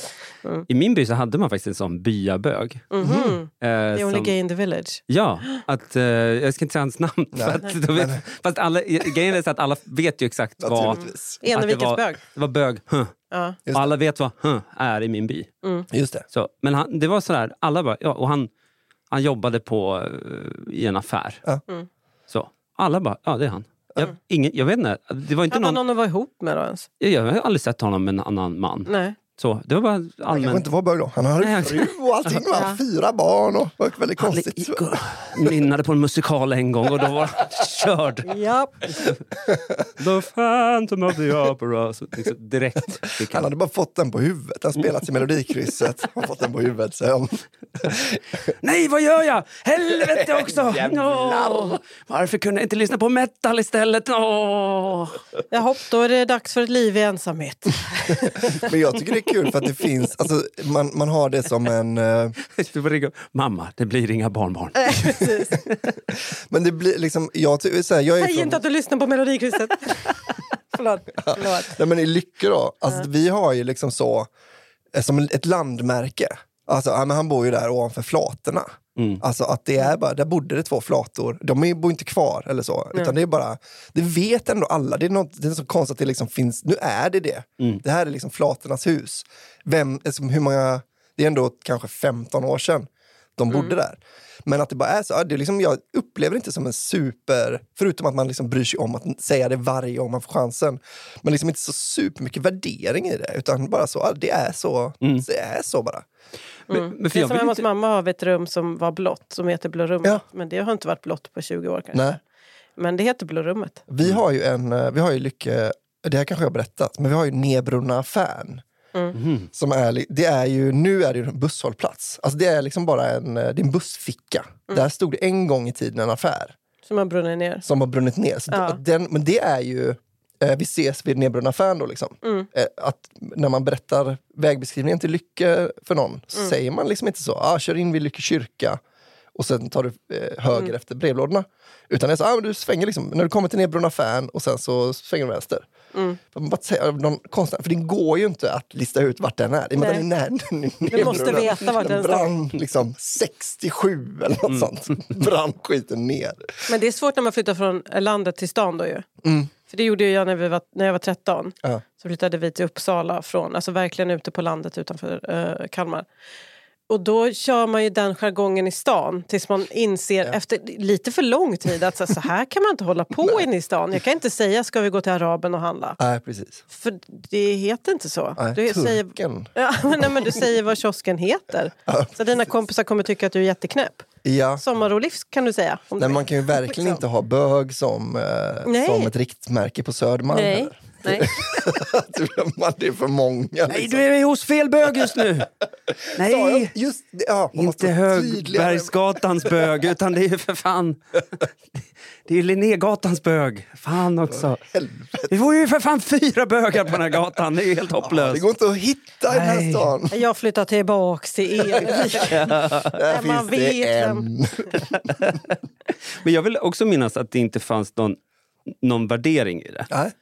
I min by så hade man faktiskt en sån byabög. Mhm. eh, The only gay in the village. Ja, att, eh, jag ska inte säga hans namn. för att, då vet, fast alla, grejen är så att alla vet ju exakt vad... Naturligtvis. att det Enevikens var- bög. Det var bög. Huh. Ja. Just Och alla vet vad huh är i min by. Mm. Just det. Så, men han, det var sådär, alla bara, ja, och han, han jobbade på, eh, i en affär. Ja. Mm. Så, alla bara, ja det är han. Jag, ingen, jag vet inte, det var inte Hade någon... någon, någon att vara ihop med då ens? Jag, jag har aldrig sett honom med en annan man. Nej. Så, det var bara Han kanske allmän... inte var bög då. Han hade Nej, ju fru och allting. va? Ja. Fyra barn och var väldigt konstigt. Nynnade på en musikal en gång och då var han körd. Ja. The Phantom of the Opera. Så, liksom, direkt fick Han han. hade bara fått den på huvudet. Han spelat i Melodikrysset och fått den på huvudet sen. Nej, vad gör jag? Helvete också! Nå, varför kunde jag inte lyssna på metal istället? Nå. Jaha, då är det dags för ett liv i ensamhet. Men jag tycker det är kul för att det finns, alltså, man, man har det som en... eh, Du får ringa. Mamma, det blir inga barnbarn. Precis. Men det blir liksom, jag, ty- så här, jag är Säg från, inte att du lyssnar på Melodikrysset. Förlåt. Förlåt. nej, men i Lycke då, alltså, vi har ju liksom så, eh, som ett landmärke. Alltså, ja, men han bor ju där ovanför flatorna. Alltså att det är bara, där bodde det två flator. De är, ju- bor inte kvar eller så. Utan det är bara, det vet ändå alla. Det är, något, det är så konstigt att det liksom finns, nu är det det. Det här är liksom flatornas hus. Vem, liksom, hur många, det är ändå kanske 15 år sedan de bodde där. Men att det bara är så, ja, det är liksom, jag upplever det inte som en super, förutom att man liksom bryr sig om att säga det varje gång man får chansen, men liksom inte så supermycket värdering i det, utan bara så, ja, det är så, det är så bara. Men- men Det för är jag som vill hemma hos inte- mamma har vi ett rum som var blått, som heter Blå rummet. Ja. Men det har inte varit blått på 20 år kanske. Nej. Men det heter Blå rummet. Vi har ju en, eh, vi har ju Lycke, det här kanske jag har berättat, men vi har ju Nebrunna affären. Som är, li- det är ju, nu är det ju en busshållplats. Alltså det är liksom bara en, eh, det är en bussficka. Där stod det en gång i tiden en affär Som har brunnit ner. som har brunnit ner. Så Ja. d- den, men det är ju, eh, vi ses vid nedbrunna affären då liksom. Mm. Eh, att när man berättar vägbeskrivningen till Lycke för någon så Mm. säger man liksom inte så, ah, kör in vid Lycke kyrka och sen tar du eh, höger Mm. efter brevlådorna. Utan det är så, ah, men du svänger liksom, när du kommer till nedbrunna affären och sen så svänger du vänster. Mm. För Man bara säger, någon konstnär, för det går ju inte att lista ut vart den är. I och med att Den är när, den är nedbrunna. måste veta vart den står. brann liksom 67 eller något sånt. Brann skiten ner. Men det är svårt när man flyttar från landet till stan då ju. Mm. För det gjorde ju jag när, vi var, när jag var 13. Ja. Så flyttade vi till Uppsala från, alltså verkligen ute på landet utanför eh, Kalmar. Och då kör man ju den jargongen i stan tills man inser efter lite för lång tid att så här- så här kan man inte hålla på inne i stan. Jag kan inte säga ska vi gå till araben och handla. Nej, precis. För det heter inte så. Nej, du, säger, turken. ja, men, nej, men du säger vad kiosken heter. så dina kompisar kommer tycka att du är jätteknäpp. Ja. Sommarolivs kan du säga. om Nej, du man vill. kan ju verkligen inte ha bög som, eh, Liksom. Nej. som ett riktmärke på Södermalm. Nej. heller. Nej. Man- det är för många. Nej, liksom. du är hos fel bög just nu! Ja, jag- Nej, just, det, ja, man måste inte vara tydligare. Högbergsgatans bög, utan det är ju för fan... Det är ju Linnégatans bög. Fan också. Vi får ju för fan fyra bögar på den här gatan. Det är ju helt Ja, Det hopplöst. går inte att hitta i den här Nej. stan. Jag flyttar tillbaks till er. Där man finns det vet en. Men jag vill också minnas att det inte fanns någon, någon värdering i det. Nej.